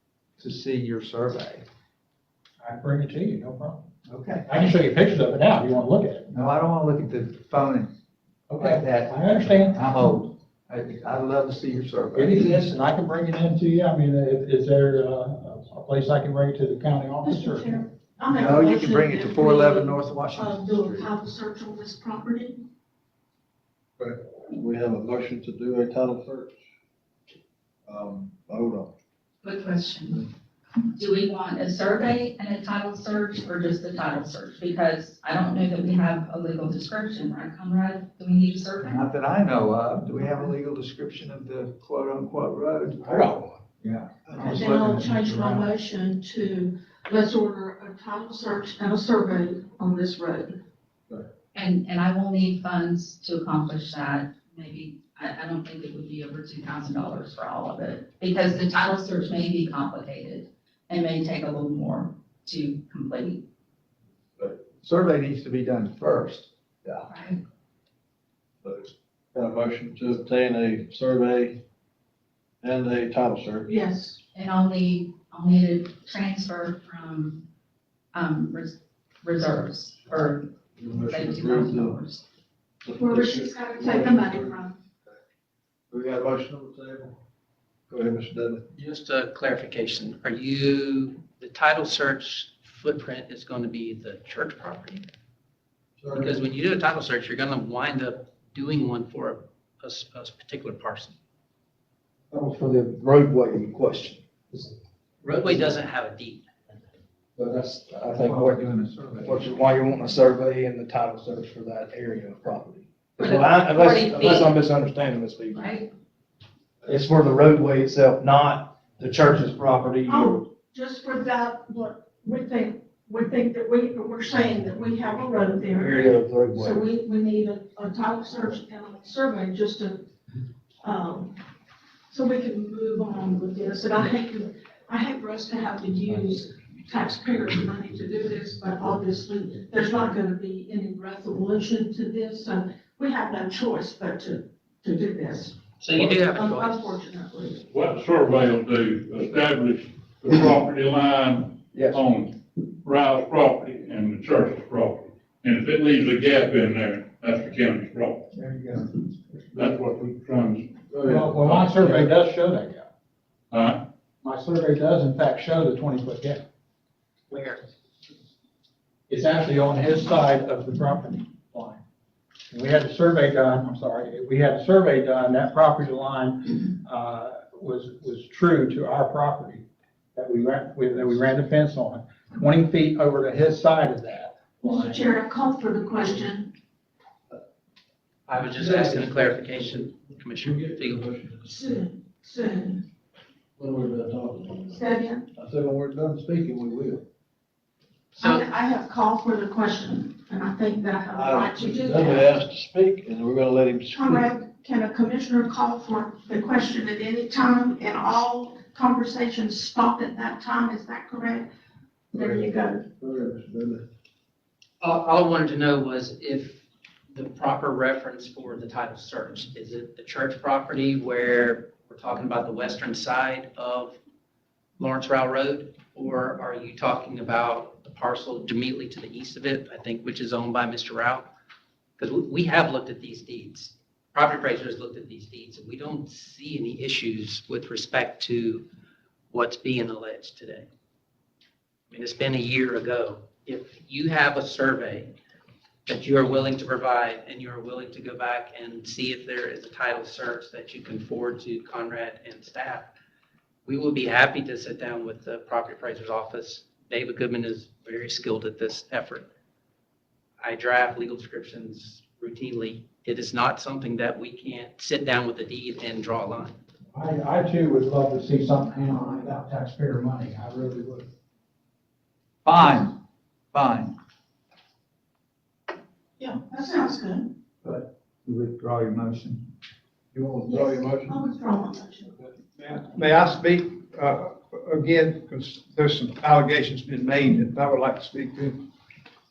to see your survey. I can bring it to you, no problem. Okay. I can show you pictures of it now if you want to look at it. No, I don't want to look at the phone like Okay, I that. understand. I'm old. I, I'd love to see your It survey. exists and I can bring it in to you. I mean, is, is there uh, a place I can bring it to the county office Mr. or? Chair. I make a No, you can motion bring it that to we, four eleven North uh, Washington Do a Street. title search on this property. We have a motion to do a title search. Um, hold on. Quick question. Do we want a survey and a title search or just the title search? Because I don't know that we have a legal description, right, Conrad? Do we need a survey? Not that I know of. Do we have a legal description of the quote unquote road? I got one. I And was then I'll looking at change my Jerome. motion to, let's order a title search and a survey on this road. And, and I will need funds to accomplish that. Maybe, I, I don't think it would be over two thousand dollars for all of it. Because the title search may be complicated and may take a little more to complete, Survey needs to be done first. right? Got a motion to obtain a survey and a title search. Yes, And I'll need, I'll need a transfer from, um, res- reserves or Motion Thank to you, Madam approve Chair. the- where she's gotta take the money from. We got a motion on the table. Go ahead, Mr. Dudley. Just a clarification, are you, the title search footprint is going to be the church property? Because when you do a title search, you're going to wind up doing one for a- a, s- a s- particular parcel. That was for the roadway in question, Roadway doesn't have a deed. but that's, I That's think, why we're what, doing a survey. which is why you want a survey and the title search for that area of property. For Well, the I- Unless, 40 unless feet. I'm misunderstanding this, Steve. Right? It's for the roadway itself, not the church's property. or- Oh, just for that, what, we think, we think that we, we're saying that we have a road there. Area of Oh. So roadway. we, we need a, a title search and a survey just to, um, so we can move on with this. And I hate, to- I hate for us to have to use taxpayers' money to do this, but obviously, there's not gonna be any resolution to this, so we have no choice but to, to do this, So you do have Um, a choice. unfortunately. What the survey will do, establish the property line Yes. on Rile's property and the church's property. And if it leaves a gap in there, that's the county's problem. There you go. That's what we're trying Go ahead. Well, well, my survey does show that gap. to, uh, My survey does in fact show the twenty foot gap. Where? It's actually on his side of the property line. And we had a survey done, I'm sorry, we had a survey done, that property line, uh, was, was true to our property that we ran, we- that we ran the fence on, twenty feet over to his side of that Mr. line. Chair, I called for the question. I was just asking a clarification, Commissioner Fegel. Soon, soon. When we're done talking. Second, I said, when we're done speaking, we will. I, So, I have called for the question, and I think that I have a right to do that. Dudley asked to speak, and we're gonna let him speak. Conrad, can a commissioner call for the question at any time and all conversations stop at that time? Is that correct? There you go. Go ahead, Mr. Dudley. all, all I wanted to know was if the proper reference for the title search, is it the church property where we're talking about the western side of Lawrence Rowell Road? Or are you talking about the parcel immediately to the east of it, I think, which is owned by Mr. Rowell? Because we have looked at these deeds. Property appraisers looked at these deeds, and we don't see any issues with respect to what's being alleged today. I mean, it's been a year ago. If you have a survey that you are willing to provide, and you are willing to go back and see if there is a title search that you can forward to Conrad and staff, we will be happy to sit down with the property appraiser's office. David Goodman is very skilled at this effort. I draft legal descriptions routinely. It is not something that we can't sit down with the deed and draw a line. I, I too would love to see something on it without taxpayer money, I really would. Fine, fine. Yeah, that sounds good. You withdraw your motion. You want to draw your motion? I withdraw my motion. May I speak uh, again, because there's some allegations been made that I would like to speak to.